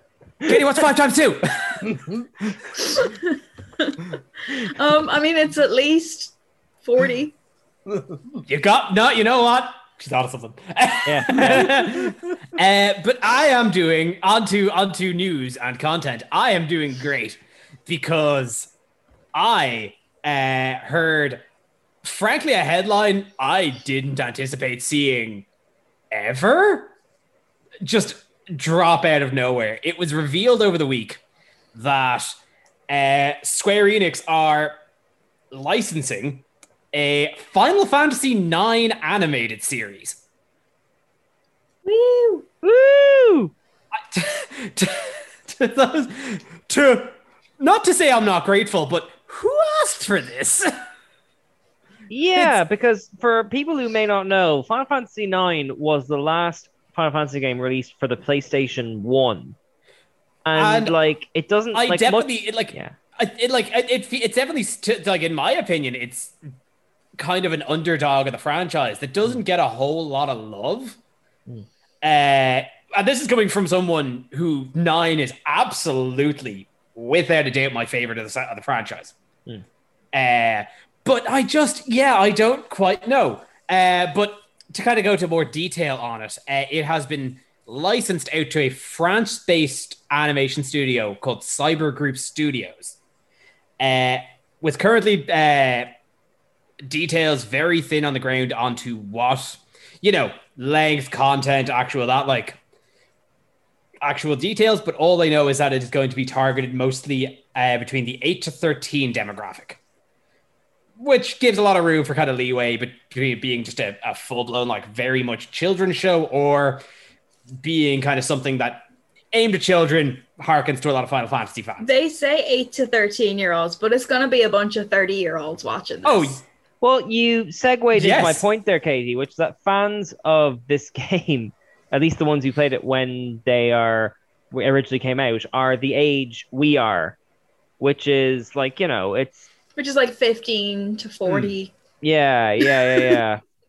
Katie, what's five times two? um, I mean, it's at least forty. You got no. You know what? She's thought of something. Yeah. uh, but I am doing onto onto news and content. I am doing great because I uh, heard, frankly, a headline I didn't anticipate seeing ever just drop out of nowhere. It was revealed over the week that uh, Square Enix are licensing a Final Fantasy IX animated series. Woo! Woo! to, to those, to not to say I'm not grateful, but who asked for this? Yeah, because for people who may not know, Final Fantasy IX was the last Final Fantasy game released for the PlayStation One, and, And like it doesn't I like definitely much- it, like yeah. I- it like it, it it's definitely st- like in my opinion it's kind of an underdog of the franchise that doesn't get a whole lot of love. Hmm. Uh, and this is coming from someone who nine is absolutely without a doubt my favorite of the, of the franchise. Hmm. Uh, but I just yeah I don't quite know. Uh, but to kind of go to more detail on it, uh, it has been licensed out to a France-based animation studio called Cyber Group Studios, uh, with currently uh, details very thin on the ground onto what you know length, content, actual that like. actual details, but all they know is that it is going to be targeted mostly uh, between the 8 to 13 demographic, which gives a lot of room for kind of leeway between being just a, a full blown, like very much children's show or being kind of something that aimed at children harkens to a lot of Final Fantasy fans. They say 8 to 13 year olds, but it's going to be a bunch of 30 year olds watching this. Oh, Well, you segued into my point there, Katie, which is that fans of this game, at least the ones who played it when they are originally came out, are the age we are, which is like you know, it's which is like 15 to 40. yeah, yeah, yeah, yeah.